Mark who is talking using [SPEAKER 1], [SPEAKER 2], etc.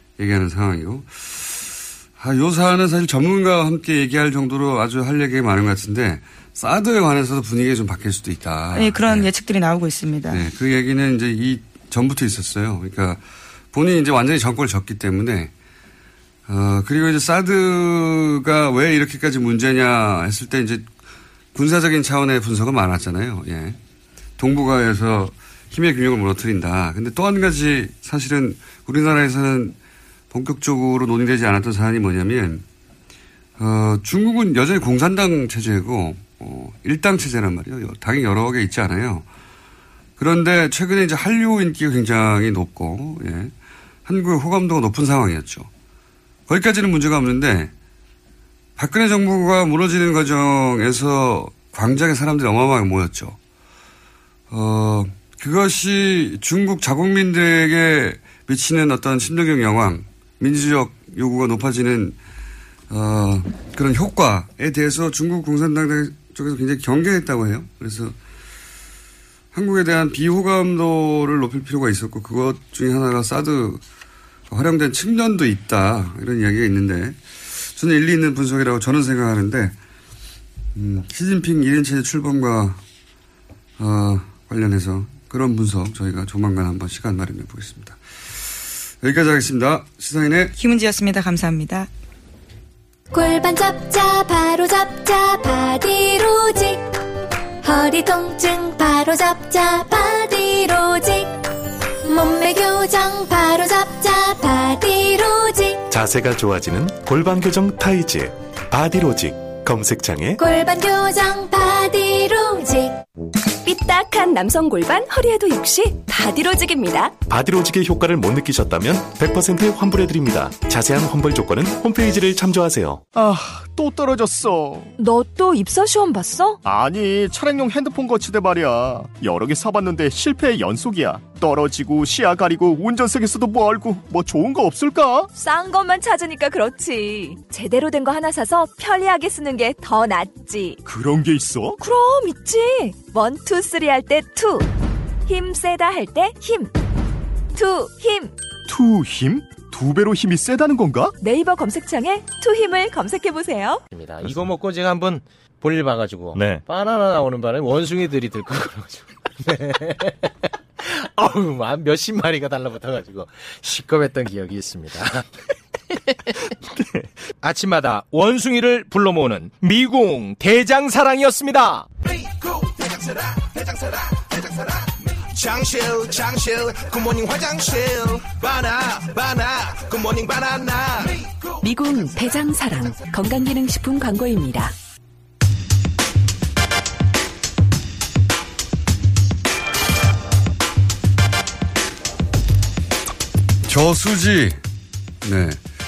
[SPEAKER 1] 얘기하는 상황이고. 아, 요 사안은 사실 전문가와 함께 얘기할 정도로 아주 할 얘기가 많은 것 같은데, 사드에 관해서도 분위기가 좀 바뀔 수도 있다.
[SPEAKER 2] 네, 그런 예측들이 나오고 있습니다.
[SPEAKER 1] 네, 그 얘기는 이제 이 전부터 있었어요. 그러니까 본인이 이제 완전히 정권을 졌기 때문에 어 그리고 이제 사드가 왜 이렇게까지 문제냐 했을 때 이제 군사적인 차원의 분석은 많았잖아요. 예. 동북아에서 힘의 균형을 무너뜨린다. 근데 또 한 가지 사실은 우리나라에서는 본격적으로 논의되지 않았던 사안이 뭐냐면 어 중국은 여전히 공산당 체제고 어 일당 체제란 말이에요. 당이 여러 개 있지 않아요. 그런데 최근에 이제 한류 인기가 굉장히 높고, 예. 한국의 호감도가 높은 상황이었죠. 거기까지는 문제가 없는데, 박근혜 정부가 무너지는 과정에서 광장에 사람들이 어마어마하게 모였죠. 어, 그것이 중국 자국민들에게 미치는 어떤 심리적 영향, 민주적 요구가 높아지는, 어, 그런 효과에 대해서 중국 공산당 쪽에서 굉장히 경계했다고 해요. 그래서 한국에 대한 비호감도를 높일 필요가 있었고 그것 중에 하나가 사드 활용된 측면도 있다 이런 이야기가 있는데 저는 일리 있는 분석이라고 저는 생각하는데 음, 시진핑 1인 체제 출범과 어, 관련해서 그런 분석 저희가 조만간 한번 시간 마련해 보겠습니다. 여기까지 하겠습니다. 시사인의
[SPEAKER 2] 김은지였습니다. 감사합니다.
[SPEAKER 3] 골반 잡자 바로 잡자 바디로직 허리 통증 바로 잡자 바디로직 몸매 교정 바로 잡자 바디로직
[SPEAKER 4] 자세가 좋아지는 골반 교정 타이즈 바디로직 검색창에
[SPEAKER 3] 골반 교정 바디로직
[SPEAKER 5] 삐딱한 남성 골반 허리에도 역시 바디로직입니다.
[SPEAKER 4] 바디로직의 효과를 못 느끼셨다면 100% 환불해드립니다. 자세한 환불 조건은 홈페이지를 참조하세요.
[SPEAKER 6] 아, 또 떨어졌어.
[SPEAKER 5] 너 또 입사 시험 봤어?
[SPEAKER 6] 아니, 차량용 핸드폰 거치대 말이야. 여러 개 사봤는데 실패의 연속이야. 떨어지고 시야 가리고 운전석에서도 멀고 뭐 좋은 거 없을까?
[SPEAKER 5] 싼 것만 찾으니까 그렇지. 제대로 된 거 하나 사서 편리하게 쓰는 게 더 낫지.
[SPEAKER 6] 그런 게 있어?
[SPEAKER 5] 그럼 있지. 원, 투, 쓰리 할 때 투. 힘 세다 할 때 힘. 투, 힘.
[SPEAKER 6] 투 힘? 두 배로 힘이 세다는 건가?
[SPEAKER 5] 네이버 검색창에 투 힘을 검색해 보세요.
[SPEAKER 7] 입니다. 이거 먹고 제가 한번 볼일 봐가지고
[SPEAKER 8] 네.
[SPEAKER 7] 바나나 나오는 바람에 원숭이들이 들고 그래가지고 네. 어우 한 몇십 마리가 달라붙어가지고 시겁했던 기억이 있습니다. 아침마다 원숭이를 불러 모으는 미궁 대장사랑이었습니다.
[SPEAKER 9] 장실 장실 굿모닝 화장실 바나 바나 굿모닝 바나나
[SPEAKER 10] 미궁 대장사랑 건강기능식품 광고입니다.
[SPEAKER 1] 저수지. 네.